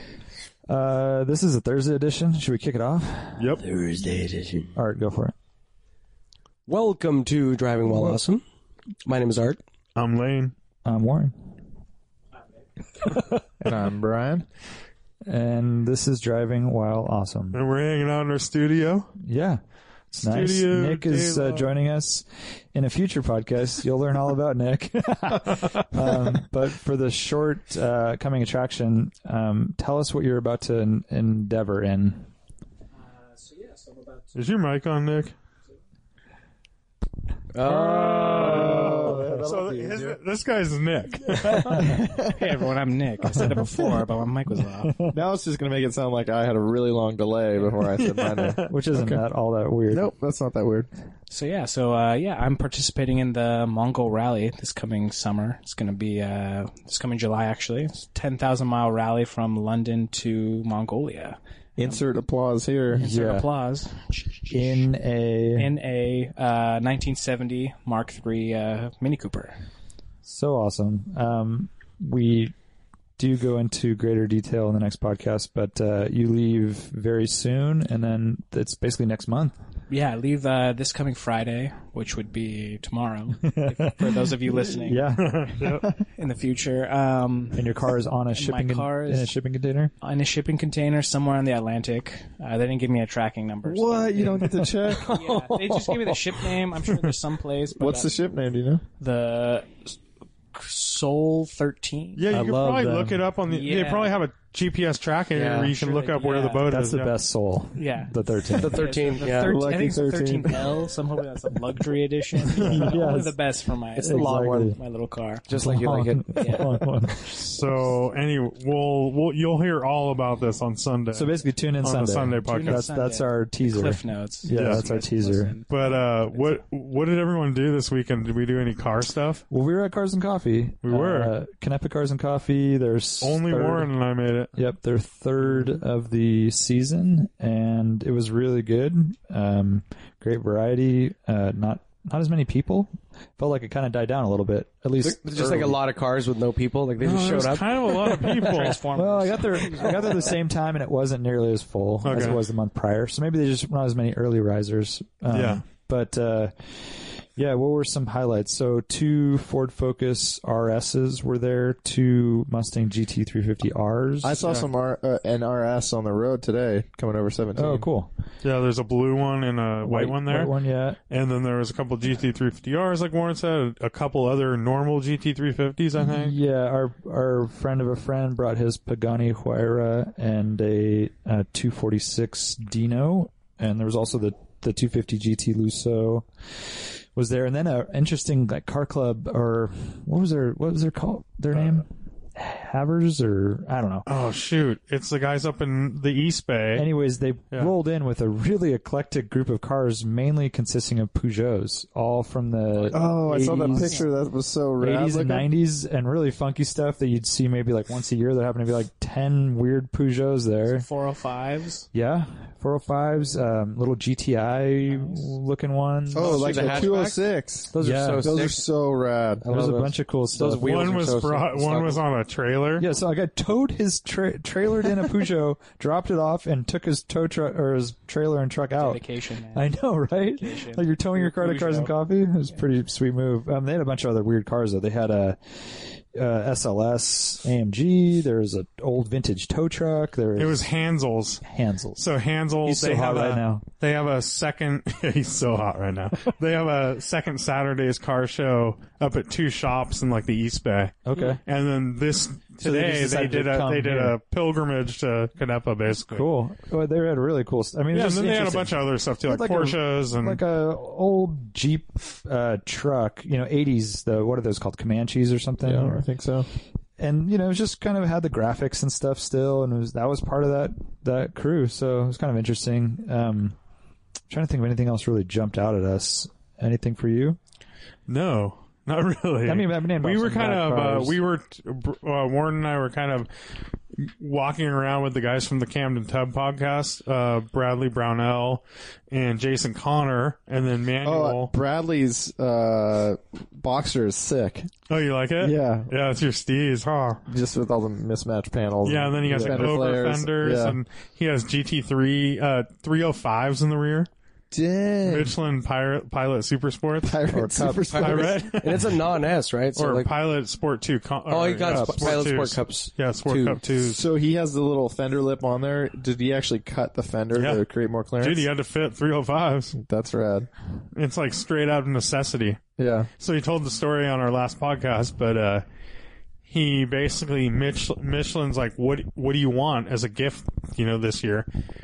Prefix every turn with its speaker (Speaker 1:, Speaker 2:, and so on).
Speaker 1: Uh, this is a Thursday edition. Should we kick it off?
Speaker 2: Yep.
Speaker 3: Thursday edition.
Speaker 1: All right, go for it.
Speaker 3: Welcome to Driving While Awesome. My name is Art.
Speaker 2: I'm Lane.
Speaker 1: I'm Warren.
Speaker 4: And I'm Brian.
Speaker 1: And this is Driving While Awesome.
Speaker 2: And we're hanging out in our studio.
Speaker 1: Yeah. It's nice.
Speaker 2: Studio
Speaker 1: Nick is uh,
Speaker 2: Daylight.
Speaker 1: joining us in a future podcast. You'll learn all about Nick. um, but for the short uh, coming attraction, um, tell us what you're about to en- endeavor in.
Speaker 2: Is your mic on, Nick?
Speaker 1: Oh,
Speaker 2: Oh, So his, this guy's Nick.
Speaker 5: Hey everyone, I'm Nick. I said it before, but my mic was off.
Speaker 4: Now it's just going to make it sound like I had a really long delay before I said my name.
Speaker 1: Which isn't that all that weird.
Speaker 4: Nope, that's not that weird.
Speaker 5: So yeah, so uh, yeah, I'm participating in the Mongol Rally this coming summer. It's going to be uh, this coming July actually. It's a 10,000 mile rally from London to Mongolia.
Speaker 4: Insert applause here.
Speaker 5: Insert
Speaker 1: Yeah.
Speaker 5: applause.
Speaker 1: In a
Speaker 5: In a uh, 1970 Mark III uh, Mini Cooper.
Speaker 1: So awesome. Um, we do go into greater detail in the next podcast, but uh, you leave very soon, and then it's basically next month.
Speaker 5: Yeah, I leave uh, this coming Friday, which would be tomorrow, if- for those of you listening
Speaker 1: Yeah,
Speaker 5: in the future. Um,
Speaker 1: and your car is on a
Speaker 5: my
Speaker 1: shipping con-
Speaker 5: car
Speaker 1: in
Speaker 5: is-
Speaker 1: a shipping container.
Speaker 5: in a shipping container somewhere on the Atlantic. Uh, they didn't give me a tracking number. so-
Speaker 4: What? You don't get to check?
Speaker 5: Yeah, they just gave me the ship name. I'm sure there's some place. But
Speaker 4: What's
Speaker 5: uh,
Speaker 4: the ship name? Do you know?
Speaker 5: the s- Soul 13?
Speaker 2: Yeah, you
Speaker 1: I
Speaker 2: can
Speaker 1: love
Speaker 2: probably
Speaker 1: them.
Speaker 2: look it up on the. They
Speaker 5: Yeah.
Speaker 2: probably have a GPS tracking
Speaker 3: Yeah,
Speaker 2: where you
Speaker 5: sure
Speaker 2: can look
Speaker 5: they
Speaker 2: up
Speaker 5: do.
Speaker 2: where the
Speaker 5: Yeah.
Speaker 2: boat
Speaker 1: That's
Speaker 2: is.
Speaker 1: the
Speaker 2: yeah.
Speaker 1: best soul.
Speaker 5: Yeah.
Speaker 1: the thirteenth.
Speaker 3: The 13th,
Speaker 5: The
Speaker 3: yeah.
Speaker 5: 13 I
Speaker 4: Lucky
Speaker 5: think it's the
Speaker 4: 13.
Speaker 5: 13L. Some hopefully that's a luxury edition. Only the best for my,
Speaker 1: the long Exactly. one.
Speaker 5: my little car.
Speaker 3: Just like you like it.
Speaker 2: So anyway, we'll, we'll you'll hear all about this on Sunday.
Speaker 1: So basically, tune in
Speaker 2: On
Speaker 1: Sunday.
Speaker 2: the Sunday podcast.
Speaker 5: in
Speaker 1: That's
Speaker 5: Sunday.
Speaker 1: that's our teaser.
Speaker 5: Cliff Notes.
Speaker 1: Yeah,
Speaker 2: Yes.
Speaker 1: that's our teaser.
Speaker 2: but uh, what what did everyone do this weekend? Did we do any car stuff?
Speaker 1: Well, we were at Cars and Coffee.
Speaker 2: We were.
Speaker 1: uh, Canepa Cars and Coffee. There's
Speaker 2: Only
Speaker 1: third-
Speaker 2: Warren and I made it.
Speaker 1: Yep, their third of the season, and it was really good. Um, great variety. Uh, not not as many people. Felt like it kind of died down a little bit. At least
Speaker 3: Just like a
Speaker 1: early.
Speaker 3: lot of cars with no people. Like they
Speaker 2: Oh,
Speaker 3: just
Speaker 2: there
Speaker 3: showed
Speaker 2: was
Speaker 3: up.
Speaker 2: kind of a lot of people.
Speaker 5: Transformers.
Speaker 1: Well, I got there. I got there the same time, and it wasn't nearly as full as
Speaker 2: Okay.
Speaker 1: it was the month prior. So maybe they just not as many early risers. Um,
Speaker 2: Yeah.
Speaker 1: But uh, yeah, what were some highlights? So two Ford Focus RSs were there. Two Mustang GT350Rs.
Speaker 4: I saw some R, uh, an RS on the road today coming over 17.
Speaker 1: oh, cool.
Speaker 2: Yeah, there's a blue one and a white, one there.
Speaker 1: White one, yeah.
Speaker 2: And then there was a couple GT350Rs, like Warren said, a couple other normal GT350s, I think.
Speaker 1: Yeah, our our friend of a friend brought his Pagani Huayra and a, uh 246 Dino, and there was also the the 250 GT Lusso was there, and then a interesting like car club or what was their what was their call their name Havers or I don't know.
Speaker 2: Oh, shoot. It's the guys up in the East Bay.
Speaker 1: Anyways, they
Speaker 2: Yeah.
Speaker 1: rolled in with a really eclectic group of cars, mainly consisting of Peugeots, all from the
Speaker 4: Oh, I saw that
Speaker 1: 80s.
Speaker 4: picture. That was so rad.
Speaker 1: 80s and
Speaker 4: looking.
Speaker 1: 90s and really funky stuff that you'd see maybe like once a year. There happened to be like 10 weird Peugeots there.
Speaker 5: 405s.
Speaker 1: Yeah. 405s, um, little GTI looking ones.
Speaker 4: Oh, like
Speaker 3: the
Speaker 4: the
Speaker 3: hatchback?
Speaker 4: 206.
Speaker 3: Those
Speaker 1: Yeah.
Speaker 3: are so
Speaker 4: Those
Speaker 3: sick.
Speaker 4: are so rad.
Speaker 1: There's a
Speaker 3: those-
Speaker 1: bunch of cool stuff.
Speaker 3: those wheels
Speaker 2: one
Speaker 3: are
Speaker 2: was
Speaker 3: so
Speaker 2: brought,
Speaker 3: sick.
Speaker 2: one was on a trailer.
Speaker 1: yeah, so I got towed his tra- trailered in a Peugeot, dropped it off, and took his tow truck or his trailer and truck out.
Speaker 5: Dedication, man.
Speaker 1: I know, right? Like you're towing your car to Cars and Coffee. It was a pretty sweet move. Um, they had a bunch of other weird cars though. They had a, uh SLS AMG. There's an old vintage tow truck. There's
Speaker 2: It was Hansel's.
Speaker 1: Hansels.
Speaker 2: So Hansel,
Speaker 1: He's so
Speaker 2: they
Speaker 1: hot
Speaker 2: have
Speaker 1: right
Speaker 2: a,
Speaker 1: now.
Speaker 2: they have a second. he's so hot right now. they have a second Saturday's car show up at two shops in like the East Bay.
Speaker 1: Okay.
Speaker 2: And then this
Speaker 1: they
Speaker 2: today
Speaker 1: just
Speaker 2: they,
Speaker 1: decided
Speaker 2: did
Speaker 1: to
Speaker 2: a
Speaker 1: come
Speaker 2: they did
Speaker 1: here.
Speaker 2: a pilgrimage to Canepa basically.
Speaker 1: Cool. Well, they had really cool. St- I mean,
Speaker 2: Yeah, and
Speaker 1: just
Speaker 2: then they had a
Speaker 1: interesting.
Speaker 2: bunch of other stuff too, like,
Speaker 1: Like a-
Speaker 2: Porsches and
Speaker 1: like a old Jeep uh, truck, you know, 80s. The what are those called? Comanches or something?
Speaker 4: Yeah,
Speaker 1: Or-
Speaker 4: I think so.
Speaker 1: and you know, it was just kind of had the graphics and stuff still, and it was, that was part of that that crew. So it was kind of interesting. Um, trying to think of anything else really jumped out at us. Anything for you?
Speaker 2: No, not really.
Speaker 1: I mean, I mean,
Speaker 2: we
Speaker 1: about
Speaker 2: were
Speaker 1: some
Speaker 2: kind
Speaker 1: bad
Speaker 2: of uh,
Speaker 1: cars.
Speaker 2: we were uh, Warren and I were kind of walking around with the guys from the Camden Tub podcast, uh, Bradley Brownell and Jason Connor, and then
Speaker 4: Oh,
Speaker 2: Manuel. Oh,
Speaker 4: Bradley's uh, boxer is sick.
Speaker 2: Oh, you like it?
Speaker 4: Yeah,
Speaker 2: Yeah, it's your steez, huh?
Speaker 4: just with all the mismatch panels.
Speaker 2: Yeah, and then he has like
Speaker 4: fender
Speaker 2: over
Speaker 4: flares.
Speaker 2: fenders,
Speaker 4: Yeah.
Speaker 2: and he has GT3 uh, 305s in the rear.
Speaker 4: Dang.
Speaker 2: Michelin Pirate Pilot Super Sports.
Speaker 4: Pirate Super
Speaker 2: Pirate
Speaker 3: And it's a non-S, right? So
Speaker 2: or
Speaker 3: like,
Speaker 2: Pilot Sport 2. Con-
Speaker 3: oh,
Speaker 2: or,
Speaker 3: you got
Speaker 2: yeah,
Speaker 3: Sp- Pilot Sport
Speaker 2: 2s.
Speaker 3: Cups.
Speaker 2: Yeah, Sport
Speaker 3: two.
Speaker 2: Cup 2s.
Speaker 4: So he has the little fender lip on there. Did he actually cut the fender
Speaker 2: Yeah.
Speaker 4: to create more clearance?
Speaker 2: Dude, he had to fit 305s.
Speaker 4: That's rad.
Speaker 2: It's like straight out of necessity.
Speaker 4: Yeah.
Speaker 2: So he told the story on our last podcast, but uh, he basically Mich- Michelin's like, "What what do you want as a gift? You know, this year?"